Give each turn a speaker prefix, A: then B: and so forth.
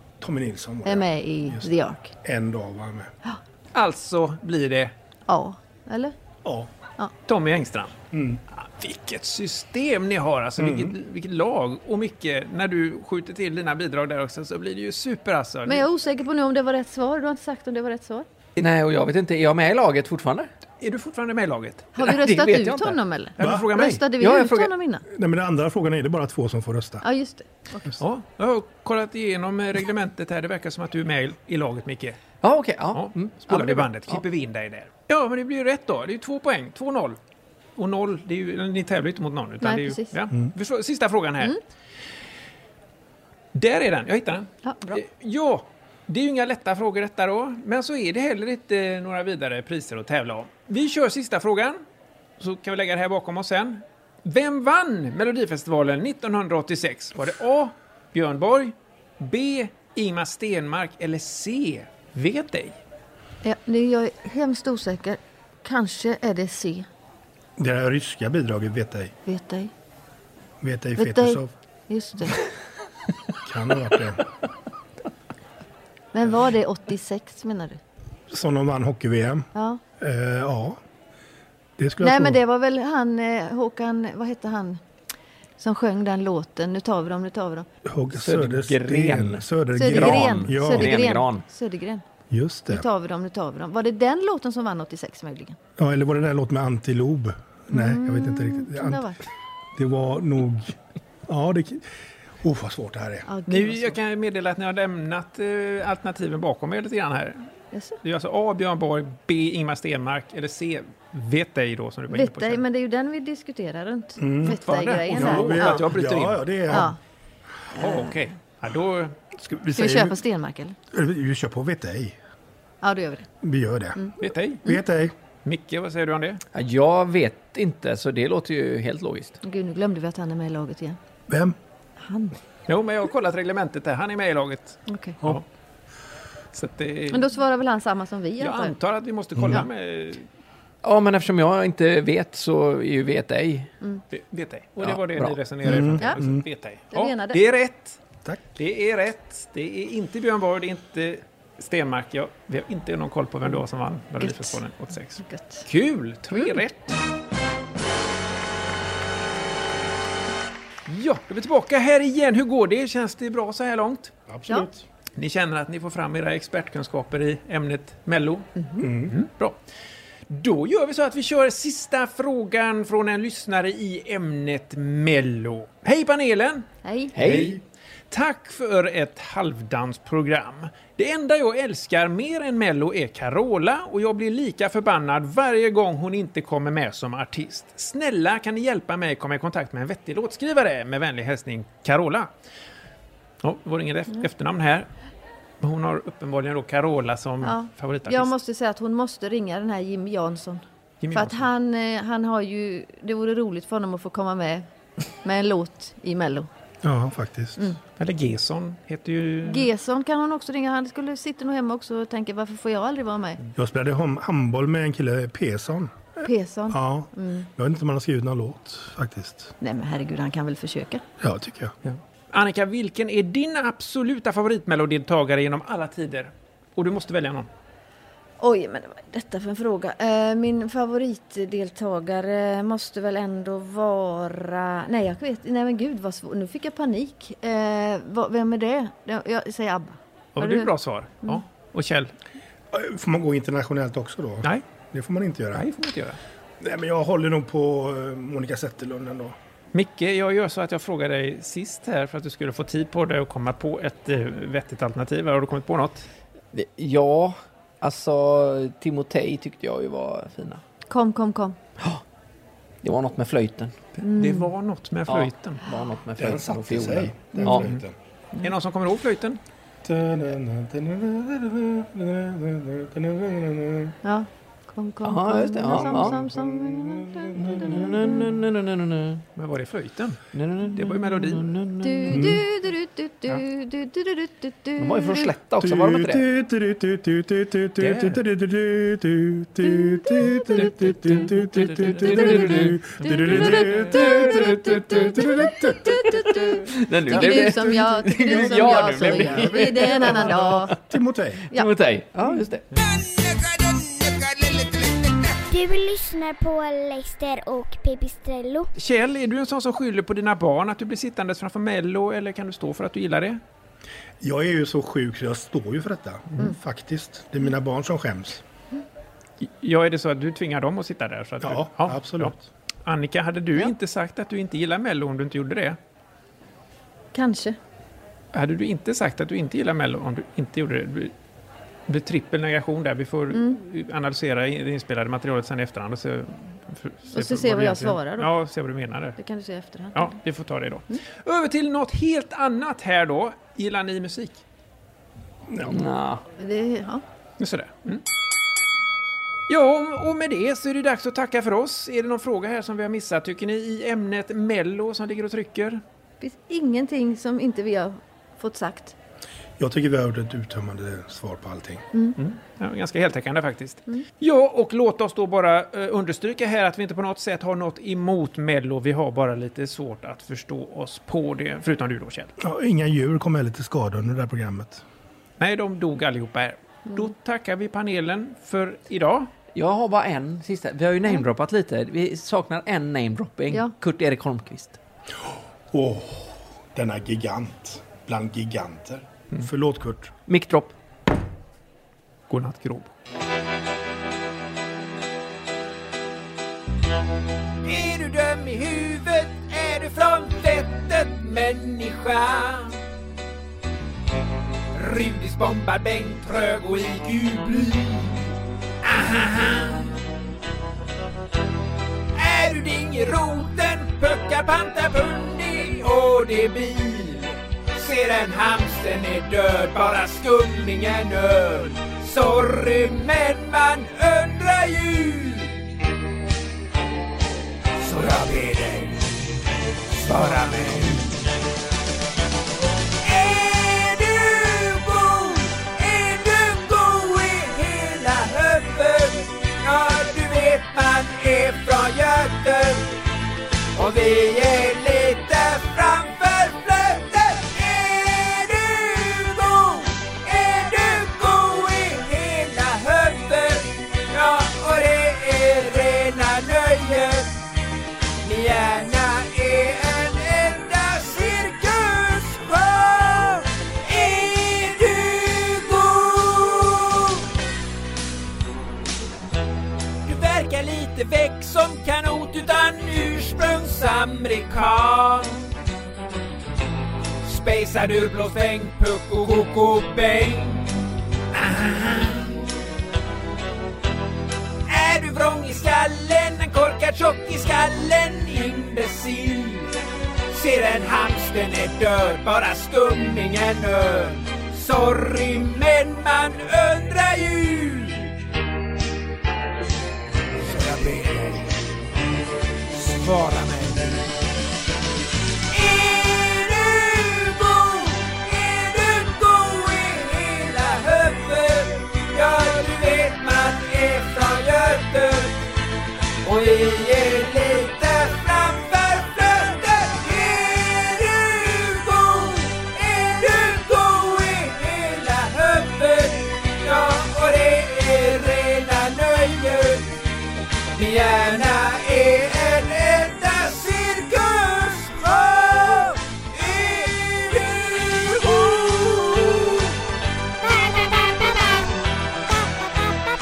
A: Tommy Nilsson var
B: är med i
A: Just
B: The Ark.
A: En dag var han med.
C: Alltså blir det
B: Ja, eller?
A: Ja.
C: Tommy Engström.
A: Mm.
C: Vilket system ni har, alltså
B: Mm.
C: vilket, vilket lag. Och mycket när du skjuter till dina bidrag där också så blir det ju super alltså.
B: Men jag är osäker på nu om det var rätt svar. Du har inte sagt om det var rätt svar.
D: Nej, och jag vet inte. Är jag med i laget fortfarande?
C: Är du fortfarande med i laget?
B: Har vi
C: Det
B: röstat
C: vet jag
B: ut
C: inte.
B: honom eller?
C: Ja, du frågar mig.
B: Röstade vi
C: Ja, jag
B: ut
C: frågar-
B: honom innan?
A: Nej, men den andra frågan är det bara två som får rösta.
B: Ja, just det.
C: Ja, jag har kollat igenom eh, reglementet här. Det verkar som att du är med i- i laget, Micke.
D: Ja, okej. ja. Mm.
C: Spolar
D: Ja,
C: vi
D: det-
C: bandet,
D: ja.
C: klipper vi in dig där. Ja, men det blir ju rätt då. Det är ju två poäng, 2-0. Och noll, det är ju, ni tävlar ju inte mot någon. Utan
B: Nej,
C: det är ju,
B: precis.
C: Ja.
B: Mm.
C: Vi får- Sista frågan här. Där är den, jag hittade den.
B: Ja, bra.
C: Eh, Ja, det är ju inga lätta frågor detta då. Men så är det heller inte eh, några vidare priser att tävla om. Vi kör sista frågan, så kan vi lägga det här bakom oss sen. Vem vann Melodifestivalen 1986? Var det A. Björn Borg, B. Ingmar Stenmark eller C. Vet ej?
B: Ja, det- jag är hemskt osäker. Kanske är det C.
A: Det här ryska bidraget vet ej.
B: Vet ej.
A: Vet ej
B: Vet ej.
A: Fetisov.
B: Just det.
A: Kan ha varit det.
B: Men var det 86 menar du?
A: Som de vann hockey-VM.
B: Ja.
A: Eh, ja. Det skulle
B: Nej
A: jag
B: men
A: tro.
B: det var väl han, eh, Håkan, vad hette han? Som sjöng den låten, nu tar vi dem, nu tar vi dem.
A: Håkan Södersten.
D: Södergren.
A: Södergren.
B: Södergren.
A: Ja.
B: Södergren. Södergren.
A: Just
B: Nu
A: det.
B: tar vi dem, nu tar vi dem. Var det den låten som vann 86 möjligen?
A: Ja, eller var det den här låten med antilob? Nej, jag vet inte riktigt.
B: Kan det ha
A: Ant-
B: varit?
A: Det var nog... Ja, det... Oh, vad svårt det här är.
B: Ja, gud,
C: Nu, jag kan meddela att ni har lämnat eh, alternativen bakom er lite grann här.
B: Jaså?
C: Det är alltså A. Björn Borg, B. Ingmar Stenmark eller C. Vet ej då som du var inne
B: Vet
C: på.
B: ej, men det är ju den vi diskuterar runt.
C: Mm.
B: Vet
C: Fortfarande?
B: ej-grejen
C: Och
B: där.
C: jag vet att jag bryter in.
A: Ja, ja, det är...
B: Ja.
C: Ja, Okej, ja, då...
A: Ska
B: Ska vi köpa Stenmark eller?
A: Eh, Vi kör på vet ej.
B: Ja, då gör vi det.
A: Vi gör det.
B: Mm.
A: Mm.
C: Vet ej.
A: Vet ej.
C: Micke, vad säger du om det?
D: Ja, Jag vet inte, så det låter ju helt logiskt.
B: Gud, nu glömde vi att han är med i laget igen.
A: Vem?
B: Han.
C: Jo, men jag har kollat reglementet där. Han är med i laget.
B: Okej.
C: Ja. Så att det...
B: Men då svarar väl han samma som vi?
C: Jag
B: antar jag.
C: antar att vi måste kolla
D: Mm.
C: med...
D: Ja, men eftersom jag inte vet så är ju vet ej.
B: Mm.
C: Ve- Vet ej. Och
D: Ja,
C: det var det
D: bra.
C: ni resonerade
D: Mm.
C: mm. fram till.
D: Ja.
C: Liksom. Vet ej.
D: Det menade.
C: det är rätt.
A: Tack.
C: Det är rätt. Det är inte Björn Borg, det är inte Stenmark. Jag, vi har inte någon koll på vem det var som vann Melodifestivalen 86.
B: Gött.
C: Kul! Tre rätt. Ja, då är vi tillbaka här igen. Hur går det? Känns det bra så här långt?
A: Absolut.
C: Ni känner att ni får fram era expertkunskaper i ämnet Mello? Mhm. Bra. Då gör vi så att vi kör sista frågan från en lyssnare i ämnet Mello. Hej panelen!
B: Hej.
C: Tack för ett halvdansprogram. Det enda jag älskar mer än Mello är Carola och jag blir lika förbannad varje gång hon inte kommer med som artist. Snälla kan ni hjälpa mig komma i kontakt med en vettig låtskrivare? Med vänlig hälsning Carola. Ja, det var ingen ef-
B: Mm.
C: efternamn här. Men Hon har uppenbarligen då Carola som
B: Ja.
C: Mm. favoritartist.
B: Jag måste säga att hon måste ringa den här Jim Jansson.
C: Jimmy
B: För att
C: Jansson.
B: han, eh, han har ju, det vore roligt för honom att få komma med med en låt i Mello.
A: Ja, faktiskt.
B: Mm.
C: Eller Gesson heter ju...
B: Gesson kan hon också ringa, han skulle sitta nog hemma också och tänka varför får jag aldrig vara med?
A: Jag spelade hom- handboll med en kille, Pesson.
B: Pesson.
A: Ja.
B: Mm.
A: Jag vet inte om han har skrivit någon låt faktiskt.
B: Nej men herregud, han kan väl försöka.
A: Ja, tycker jag.
C: Annika, vilken är din absoluta favoritmellodeltagare genom alla tider? Och du måste välja någon.
B: Oj, men vad är detta för en fråga? Eh, Min favoritdeltagare måste väl ändå vara... Nej, jag vet Nej men gud vad svårt. Nu fick jag panik. Eh, vad- Vem är det? Jag säger ABBA.
C: Ja,
B: Har
C: det är
B: du- Mm.
C: ett bra svar. Ja. Och Kjell?
A: Får man gå internationellt också då?
C: Nej.
A: Det får man inte göra.
C: Nej, det får man inte göra.
A: Nej, men jag håller nog på eh, Monica Zetterlund ändå.
C: Micke, jag gör så att jag frågar dig sist här för att du skulle få tid på dig och komma på ett eh, vettigt alternativ. Har du kommit på något?
D: Ja, alltså Timotej tyckte jag ju var fina.
B: Kom, kom, kom.
D: Det var något med flöjten.
C: Det var något med flöjten.
D: Ja, det var något
C: Den
D: med flöjten
C: Mm. satte
D: och fiolen.
C: sig, den
D: ja. Mm.
C: flöjten. Är det någon som kommer ihåg flöjten? Mm.
B: Ja. Kom, kom,
D: Ja,
B: kom.
D: just det. Ja,
B: Sam,
D: ja.
B: sam, sam.
C: Men var det flöjten?
D: Mm.
C: Det var ju melodin.
B: Du,
C: Mm.
B: du, du, du, du, du, du, du, du, du, du, du.
C: De var ju från Slätta
D: också, var de inte det? Nej, nu
B: Tycker
D: blev
B: du
D: det-
B: som jag, tycker du som
D: Ja,
B: jag,
D: nu
B: så
D: blev det-
B: gör vi det en annan dag.
A: Timotej.
B: Ja.
D: Timotej, ja just det.
E: Du Du lyssnar på Leicester och Pipistrello.
C: Kjell, är du en sån som skyller på dina barn att du blir sittandes framför Mello eller kan du stå för att du gillar det?
A: Jag är ju så sjuk så jag står ju för detta.
C: Mm.
A: Faktiskt. Det är mina barn som skäms.
C: Ja, är det så att du tvingar dem att sitta där? Så att ja, du... ja, absolut. Annika, hade du inte sagt att du inte gillar Mello om du inte gjorde det?
B: Kanske.
C: Hade du inte sagt att du inte gillar Mello om du inte gjorde det? Det blir- det blir trippel negation där. Vi får
B: Mm.
C: analysera i- det inspelade materialet sen i efterhand och se, för,
B: Och
C: för-
B: så
C: vi
B: se vad jag
C: egentligen-
B: svarar då.
C: Ja, se vad du menar där.
B: Det kan du se i efterhand. Mm.
C: Ja, vi får ta det då. Över till något helt annat här då. Gillar ni musik?
D: Nja.
B: Det, ja.
C: Sådär. Mm. Ja, och- och med det så är det dags att tacka för oss. Är det någon fråga här som vi har missat, tycker ni, i ämnet Mello som ligger och trycker?
B: Det finns ingenting som inte vi har fått sagt.
A: Jag tycker vi har hört ett uttömmande svar på allting.
B: Mm.
C: Ja, ganska heltäckande faktiskt. Ja, och låt oss då bara eh, understryka här att vi inte på något sätt har något emot Mello. Vi har bara lite svårt att förstå oss på det, förutom du då Kjell.
A: Ja, inga djur kom heller till skada under det här programmet.
C: Nej, de dog allihopa här. Då tackar vi panelen för idag.
D: Jag har bara en sista. Vi har ju namedroppat lite. Vi saknar en namedropping.
C: Ja.
D: Kurt-Erik Holmqvist.
A: Åh, denna gigant bland giganter. Mm. Förlåt Kurt.
D: Mickdropp.
C: Godnatt Grob.
F: Är du döm i huvudet? Är du från fettet människa? Rudis bombar Bengt Trög och IQ blyg. Ahaha. Är du dingeroten? Pucka panta pundi och debil. Ser en hamsten är död, bara skumlingen öl. Sorry men man undrar ju. Så jag ber dig, svara mig. Är du god? Är du god i hela höften? Ja, du vet man är från Göten. Och vi är lite framför flöten. Är du god? Är du god i hela höften? Ja, och det är rena nöjet. Ni gärna är en enda cirkusshow. Är du god? Du verkar lite väck som kanot utan ursprungsamerikan. Spejsad ur blåfäng, puck och koko bäng. Ah. Är du vrång i skallen, en korkad tjock i skallen, imbecill? Ser en hamsten är död, bara skumningen öl. Sorry men man undrar ju. Så jag ber dig, svara mig. Är du god? Är du god i hela höften? Ja, du vet man är från Götet och vi är lite framför flödet. Är du god? Är du god i hela höften? Ja, och det är rena nöjet. Min hjärna är en enda cirkusshow. Är du god?